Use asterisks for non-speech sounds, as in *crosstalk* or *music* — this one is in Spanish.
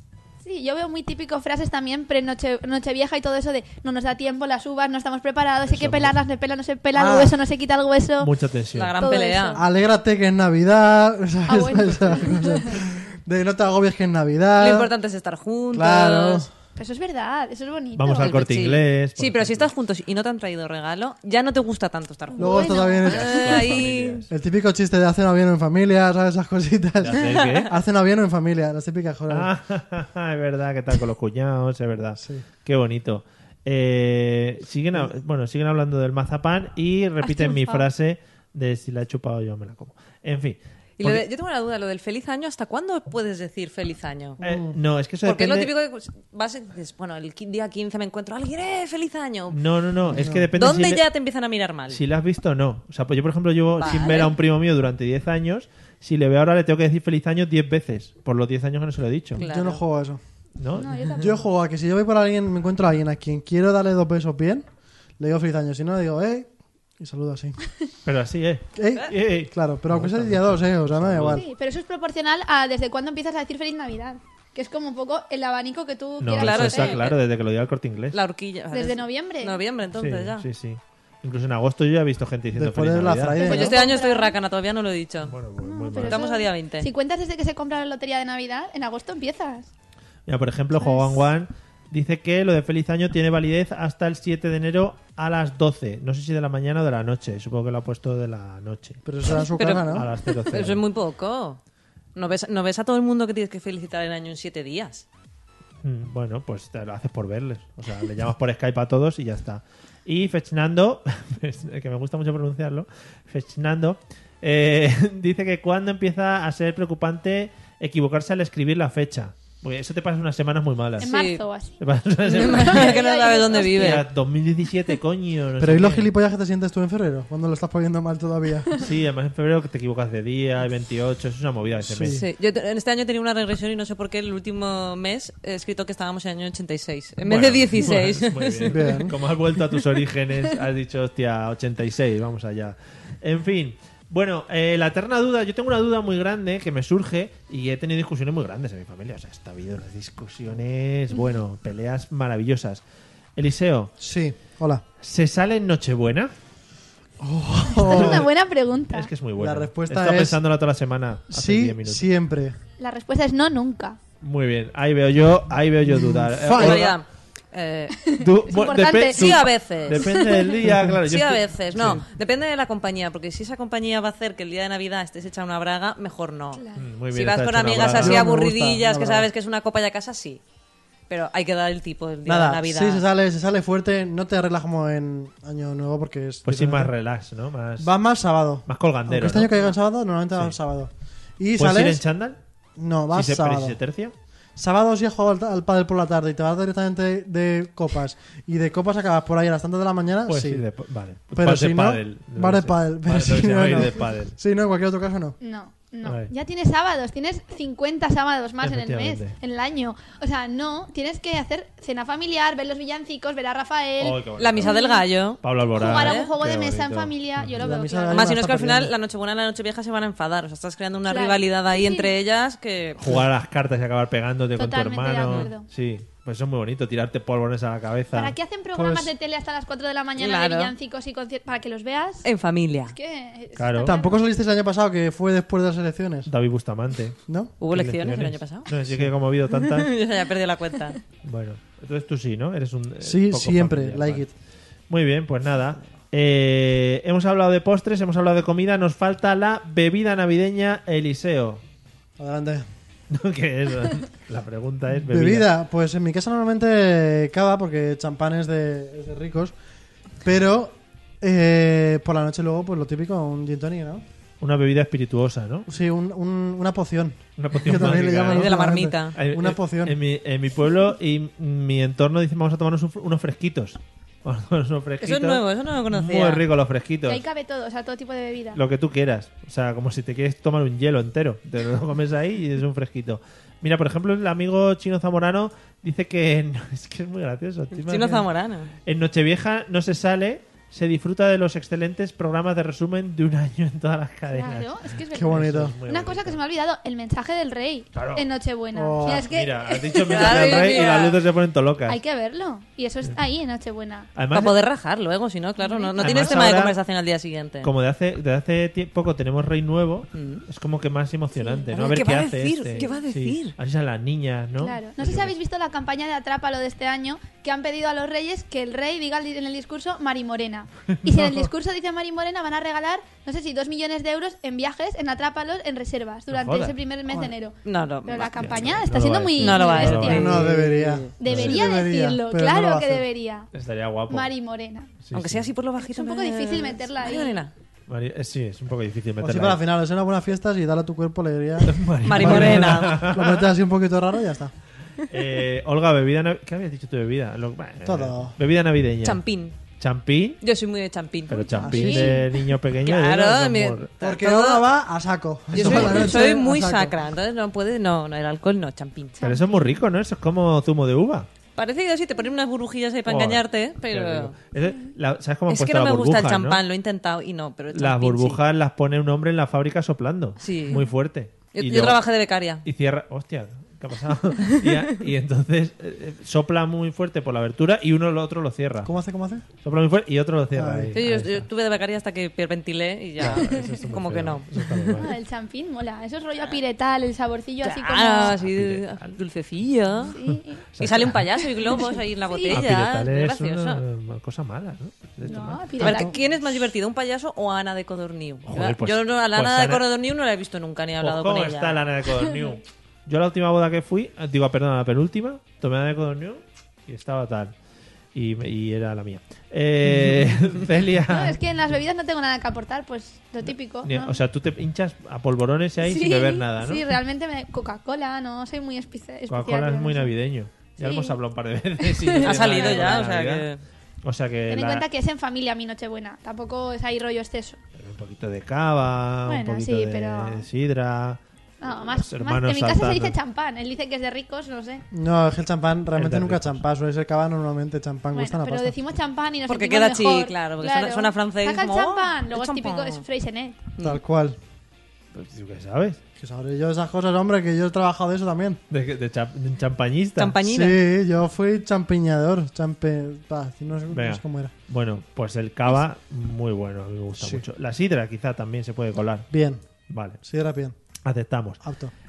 Sí, yo veo muy típico frases también pre noche, vieja y todo eso de no nos da tiempo, las uvas, no estamos preparados, hay que pelarlas, no pela, no se pela Ah. el hueso, no se quita el hueso. Mucha tensión. La gran Todo pelea. Alégrate que es Navidad. *laughs* ¿sabes? Ah, bueno. Esas cosas. De no te agobies que es Navidad. Lo importante es estar juntos. Ah. Claro. Pero eso es verdad, eso es bonito. Vamos al El corte pichín. inglés. por Sí, pero si ejemplo. estás juntos y no te han traído regalo, ya no te gusta tanto estar juntos. Luego esto también es Eh, ahí. el típico chiste de hacer bien en familia, ¿sabes? Esas cositas. ¿De hacer qué? *laughs* Hacer bien en familia, las típicas cosas. Ah, *laughs* es verdad, que tal con los cuñados, es verdad. Qué bonito. Eh, siguen, hab- bueno, siguen hablando del mazapán y repiten mi triunfado. frase de si la he chupado yo me la como. En fin. Y lo de- porque- yo tengo una duda, lo del feliz año, ¿hasta cuándo puedes decir feliz año? eh, no, es que eso Porque es lo depende- típico que pues, vas y dices, bueno, el qui- día 15 me encuentro a alguien, ¡eh, feliz año! No, no, no, es que Mm, depende ¿Dónde si, le- ya te empiezan a mirar mal? si la has visto o no. O sea, pues yo, por ejemplo, llevo Vale. sin ver a un primo mío durante 10 años. Si le veo ahora, le tengo que decir feliz año 10 veces. Por los 10 años que no se lo he dicho. Claro. Yo no juego a eso. ¿No? Yo juego a que si yo voy por alguien, me encuentro a alguien a quien quiero darle dos besos bien, le digo feliz año. Si no, le digo, ¡eh! Y saludo así. Pero así es. ¡Eh! *laughs* Claro, pero aunque sea el día dos, ¿eh? O sea, me da igual. Sí, pero eso es proporcional a desde cuándo empiezas a decir feliz Navidad, que es como un poco el abanico que tú No, quieras. claro, Claro, está eh, claro, desde que lo di al corte inglés. La horquilla. Desde ¿sabes? noviembre. Noviembre, entonces sí, ya. sí, sí. Incluso en agosto yo ya he visto gente diciendo Después feliz de la Navidad. Friday. Pues Pues ¿no? yo este año estoy racana, todavía no lo he dicho. Bueno, pues, muy Pero mal. Estamos eso- a día 20. Si cuentas desde que se compra la lotería de Navidad, en agosto empiezas. Mira, por ejemplo, Juan Juan Dice que lo de feliz año tiene validez hasta el 7 de enero a las 12. No sé si de la mañana o de la noche. Supongo que lo ha puesto de la noche. Pero eso era en su Pero- casa, A ¿no? las 00. Pero eso es muy poco. No ves, no ves a todo el mundo que tienes que felicitar el año en siete *laughs* días. *laughs* Mm, Bueno, pues te lo haces por verles. O sea, le llamas por Skype a todos y ya está. Y *laughs* Fechnando, que me gusta mucho pronunciarlo, Fechnando, eh, *laughs* dice que cuando empieza a ser preocupante equivocarse al escribir la fecha. Porque eso te pasa unas semanas muy malas. En Sí. marzo o así. Te *laughs* pasa unas semanas- que no sabes dónde Mira, vive. 2017, coño. no Pero sé ¿y los qué. gilipollas que te sientes tú en febrero? Cuando lo estás poniendo mal *laughs* todavía. Sí, además en febrero que te equivocas de día, el 28, eso es una movida de ese Sí. mes. Sí, yo te- este año tenía una regresión y no sé por qué el último mes he escrito que estábamos en el año 86. En vez Bueno, de 16. bueno, muy bien. Bien. Como has vuelto a tus orígenes, has dicho, hostia, 86, vamos allá. En fin. Bueno, eh, la eterna duda, yo tengo una duda muy grande que me surge y he tenido discusiones muy grandes en mi familia. O sea, ha habido unas discusiones, bueno, peleas maravillosas. Eliseo, Sí, hola. ¿se sale en Nochebuena? Esta es una buena pregunta. Ah. Es que es muy buena. La respuesta He estado es- pensándola toda la semana. hace 10 Sí, minutos. siempre. La respuesta es no, nunca. Muy bien, ahí veo yo, ahí veo yo dudar. Eh, Mm, Fine. En Olga, realidad, eh, tú- Es bueno, importante. depe- sí tú- a veces. Depende del *laughs* día, claro. yo sí, a estoy- veces. No, depende de la compañía, porque si esa compañía va a hacer que el día de Navidad estés hecha una braga, mejor no. Mm, muy si bien, está vas con hecho una amigas braga. así Yo me gusta, aburridillas, una que braga. sabes que es una copa y a casa, sí. Pero hay que dar el tipo el día de Nada, sí Navidad. se sale, se sale fuerte. No te arreglas como en Año Nuevo porque es. Pues sí, más diferente. relax, ¿no? Más, Va más sábado. más colgandero. Aunque este ¿no? año caiga en sábado, normalmente va Sí. el sábado. ¿Y ¿Puedes ir en sales? chándal? No, vas Pues si se, pero sábado. si se tercia. Sábado si has jugado al, ta- al pádel por la tarde y te vas directamente de, de copas y de copas acabas por ahí a las tantas de la mañana, Pues sí, sí. de- vale. Pero Vas si de no, pádel, debe vas de ser. pádel, pero Vale, *laughs* si debe ser, no, va a ir no. de pádel. Sí, no, en cualquier otro caso no. No, no. Vale. Ya tienes sábados, tienes 50 sábados más en el mes, Efectivamente. en el año. O sea, no, tienes que hacer cena familiar, ver los villancicos, ver a Rafael, Oh, qué bonito. La misa del gallo. Pablo Alborán. jugar a ¿eh? un juego Qué de mesa en bonito. familia. Yo lo La veo. misa claro. de gallo. Más la si no es está que al final perdiendo. la nochebuena y la nochevieja se van a enfadar. O sea, estás creando una Claro. rivalidad ahí Sí. entre ellas que... Jugar a las cartas y acabar pegándote con tu Totalmente de hermano. acuerdo. Sí, pues eso es muy bonito, tirarte polvorones a la cabeza. ¿Para qué hacen Pues programas de tele hasta las 4 de la mañana Claro. de villancicos y conciertos? Para que los veas. En familia. ¿Qué? Es Eh, Claro. una mierda. Tampoco salisteis el año pasado, que fue después de las elecciones, David Bustamante. ¿no? Hubo ¿Qué elecciones el año pasado. No, sí que como ha habido tantas. Yo *laughs* ya he perdido *laughs* la cuenta. Bueno, entonces tú sí, ¿no? Eres un. eh, Sí, poco siempre, familiar, like vale. it. Muy bien, pues nada. Eh, hemos hablado de postres, hemos hablado de comida, nos falta la bebida navideña Eliseo. *laughs* Adelante. ¿No? ¿Qué es? La pregunta es Bebida. bebida. pues en mi casa normalmente eh, cava, porque champán es de, es de ricos, pero eh, por la noche luego, pues lo típico, un gin tonic, ¿no? Una bebida espirituosa, ¿no? Sí, un- un- una poción. Una poción Que también le mágica, llaman ¿no? Ahí de la últimamente. marmita. Hay- Una en- poción. eh, En mi, en mi pueblo y mi entorno dicen vamos a tomarnos un- unos fresquitos. *laughs* Vamos a tomarnos unos fresquitos. Eso es nuevo, eso no lo conocía. Muy rico los Que fresquitos. ahí cabe todo, o sea, todo tipo de bebida. Lo que tú quieras. O sea, como si te quieres tomar un hielo entero. Te *laughs* lo comes ahí y es un fresquito. Mira, por ejemplo, el amigo chino zamorano dice que... en- *laughs* es que es muy gracioso. ¿te Chino imaginas? Zamorano. En Nochevieja no se sale, se disfruta de los excelentes programas de resumen de un *laughs* año en todas las cadenas. Claro, es que es Qué verdad. Eso bonito. es muy Una bonito. cosa que se me ha olvidado, el mensaje del rey Claro. en Nochebuena. Oh, Mira, es que Mira, has dicho mira Madre del rey y mía. las luces se ponen todo locas. hay que verlo. Y eso es ahí en Nochebuena. Además, Para poder rajar luego, si no, claro, no, no Además, tienes tema de ahora- conversación al día siguiente. como de hace, de hace tie- poco tenemos rey nuevo, Mm. es como que más emocionante, ¿no? A A ver ver, qué, ¿qué va a hace decir? este. ¿Qué va a Sí. decir? Así son las niñas, ¿no? Claro. No sé si habéis visto la campaña de Atrápalo de este año, que han pedido a los reyes que el rey diga en el discurso Mari Morena. Y si en el discurso dice Mari Morena, van a regalar, no sé si, dos millones de euros en viajes, en Atrápalos, en reservas, durante jodas. ese primer mes de enero. No, no. Pero va. la campaña no está lo siendo va a muy... decir. No lo va a muy decir. bestia. No debería. Debería Sí debería, decirlo, pero no claro lo va a que hacer. debería. Estaría guapo. Mari Morena. Sí, Aunque sí. sea así por lo bajito. Es un poco difícil meterla ahí. Marimorena. Mari- eh, sí, es un poco difícil O Pues sí, meterla. para ahí. finales, una buena fiesta y dale a tu cuerpo alegría. *laughs* Mari- Marimorena. *laughs* Lo metes así un poquito raro y ya está. Eh, Olga, bebida nav- ¿qué habías dicho tu bebida? Lo- bueno, *laughs* Todo. Bebida navideña. Champín. Champín, Yo soy muy de champín. pero champín champín. de niño pequeño. de los Ah, Claro, de mi- amor. Porque todo- ahora va a saco. Yo Toda la soy, noche soy muy a saco. sacra, entonces no puede, no, no, el alcohol no, champín. Pero eso es muy rico, ¿no? Eso es como zumo de uva. Parecido sí, te ponen unas burbujillas ahí para Joder, engañarte, qué pero... rico. Eso- la- ¿Sabes cómo han Es que puesto no me la gusta burbuja, el no? champán, lo he intentado y no, pero el Las champín sí. burbujas las pone un hombre en la fábrica soplando. Sí. Muy fuerte. Yo, Y yo luego- trabajé de becaria. Y cierra. Hostia. ¿Qué ha pasado? *laughs* y, a- y entonces eh, eh, sopla muy fuerte por la abertura y uno el otro lo cierra. ¿Cómo hace? ¿Cómo hace? Sopla muy fuerte y otro lo cierra. Ay. ahí. Yo, Ahí yo- está. yo estuve de becaria hasta que perventilé y ya. *laughs* Eso *laughs* está muy como feo. que no. Eso está *laughs* muy mal. Ah, el champín mola. Eso es rollo apiretal, el saborcillo así como. Ah, así de- dulcecillo. Sí. Y sale un payaso y globos ahí en la Ah, botella. piretal Es es gracioso. una eh, cosa mala, ¿no? De No, tomar. A ver, apiretal. ¿quién es más divertido, un payaso o Ana de Codorniu? Joder, pues- Yo no, a la pues Ana de Ana- Codorniu no la he visto nunca ni he hablado ¿Cómo con ella. está la Ana de *laughs* Codorniu? Yo la última boda que fui, eh, digo, perdón, la penúltima, tomé Ana de Codorniu y estaba tal. Y, me- y era la mía. *laughs* Eh, Celia. No, es que en las bebidas no tengo nada que aportar, pues lo típico. Ni- ¿no? O sea, tú te hinchas a polvorones ahí Sí, sin beber nada, ¿no? Sí, realmente me- Coca-Cola, no soy muy espe- especial. Coca-Cola es digamos. muy navideño. Ya Sí. hemos hablado un par de veces. y no Ha tiene nada ver salido ya, con o la sea que... Navidad. O sea que. Ten en la- cuenta que es en familia mi Nochebuena, tampoco es ahí rollo exceso. Un poquito de cava, un Bueno, poquito de sí, pero- sidra. No, los más, más- hermanos en mi casa se saltando. dice champán, él dice que es de ricos, no sé. No, es que el champán realmente de nunca ricos. champán, suele ser cava normalmente, champán Bueno, gusta pero una pasta. decimos champán y nos Porque sentimos queda chic, mejor. claro, porque suena- suena francés, Saca el como, champán, ¡oh, luego es el típico, champán! es Freixenet. Tal cual. Pues tú qué sabes. Que sabré yo esas cosas, hombre, que yo he trabajado de eso también. De, de cha- de champañista. Champañina. Sí, yo fui champiñador, champe... bah, no, sé, no Venga. sé cómo era. Bueno, pues el cava, muy bueno, a mí me gusta Sí. mucho. La sidra quizá también se puede colar. Bien, Vale, sí era bien, aceptamos. apto.